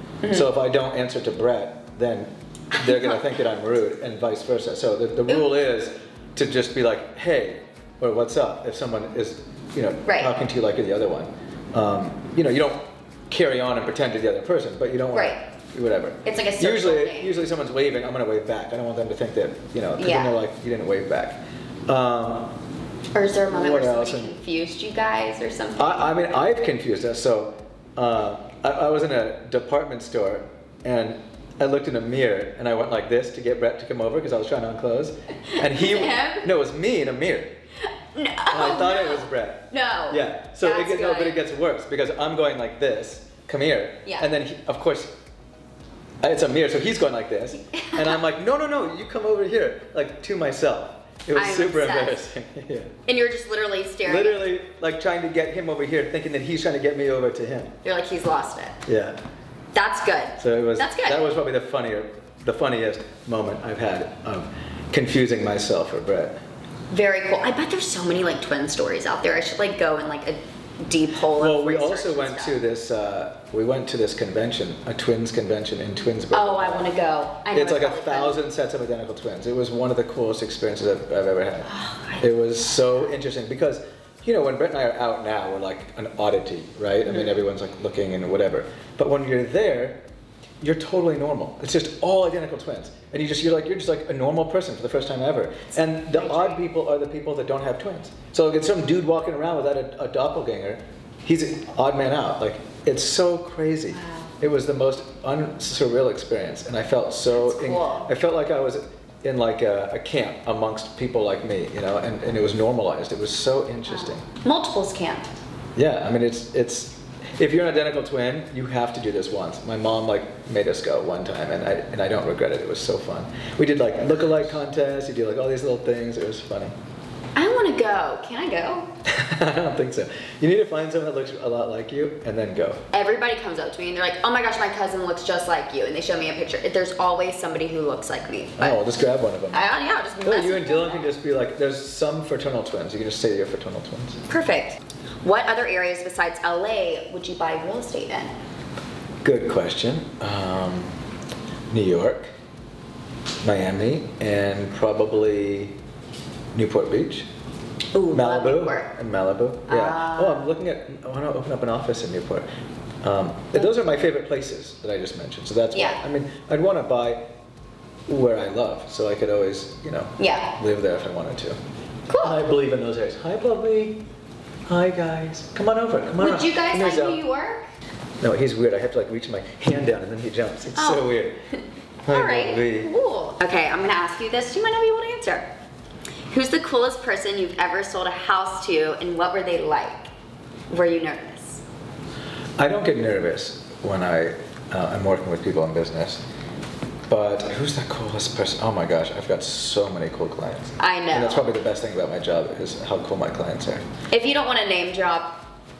Mm-hmm. So if I don't answer to Brett, then they're gonna think that I'm rude, and vice versa. So the, the rule is to just be like, "Hey," or "What's up?" If someone is, you know, Right. talking to you like the other one. Um, you know, you don't carry on and pretend you're the other person, but you don't want Right. whatever. It's like a social usually, thing. usually someone's waving. I'm gonna wave back. I don't want them to think that you know, because Yeah. they're like, you didn't wave back. Um, Or is there a moment where else? somebody confused you guys or something? I, I mean, I've confused us. So uh, I, I was in a department store and I looked in a mirror and I went like this to get Brett to come over because I was trying to unclose. And he, no, it was me in a mirror. no. And I thought it was Brett. No. Yeah. So it That's gets, no, but it gets worse because I'm going like this. Come here. Yeah. And then he, of course. Uh, it's a mirror, so he's going like this, and I'm like, no, no, no, you come over here, like to myself. It was I'm super obsessed. embarrassing. yeah. And you're just literally staring. Literally, like trying to get him over here, thinking that he's trying to get me over to him. You're like, he's lost it. Yeah. That's good. So it was. That's good. That was probably the funnier, the funniest moment I've had of confusing myself for Brett. Very cool. I bet there's so many like twin stories out there. I should like go in like a deep hole. Well, we also went stuff. to this. Uh, we went to this convention, a twins convention in Twinsburg. Oh, I want to go. I know It's like a thousand sets of identical twins. It was one of the coolest experiences I've, I've ever had. Oh, It was so interesting because, you know, when Brett and I are out now, we're like an oddity, right? I Mm-hmm. mean, everyone's like looking and whatever. But when you're there, you're totally normal. It's just all identical twins, and you just you're like you're just like a normal person for the first time ever. And the odd people are the people that don't have twins. So like, it's some dude walking around without a, a doppelganger. He's an odd man out. Like it's so crazy. Wow. It was the most un- surreal experience, and I felt so. Cool. I felt like I was in like a, a camp amongst people like me, you know, and, and it was normalized. It was so interesting. Multiples camp. Yeah, I mean, it's it's if you're an identical twin, you have to do this once. My mom like made us go one time, and I and I don't regret it. It was so fun. We did like look-alike contests. You do like all these little things. It was funny. I want to go. Can I go? I don't think so. You need to find someone that looks a lot like you, and then go. Everybody comes up to me and they're like, "Oh my gosh, my cousin looks just like you," and they show me a picture. There's always somebody who looks like me. But Oh, I'll just grab one of them. I, yeah, I'll just Well, you and Dylan can just be like, there's some fraternal twins. You can just say you're fraternal twins. Perfect. What other areas besides LA would you buy real estate in? Good question. Um, New York, Miami, and probably Newport Beach. Ooh, Malibu. Newport. And Malibu. Yeah. Ah. oh, I'm looking at. I want to open up an office in Newport. Um, those are my favorite places that I just mentioned. So that's Yeah. why. I mean, I'd want to buy where I love, so I could always, you know, Yeah. live there if I wanted to. Cool. I believe in those areas. Hi, Bubby. Hi, guys. Come on over. Come on. Would up. you guys Come like here, New York? No, he's weird. I have to like reach my hand down and then he jumps. It's so Oh. weird. Hi, All right. Bubby. Cool. Okay, I'm gonna ask you this. You might not be able to answer. Who's the coolest person you've ever sold a house to, and what were they like? Were you nervous? I don't get nervous when I uh, am working with people in business. But who's the coolest person? Oh my gosh, I've got so many cool clients. I know. And that's probably the best thing about my job is how cool my clients are. If you don't want to name drop,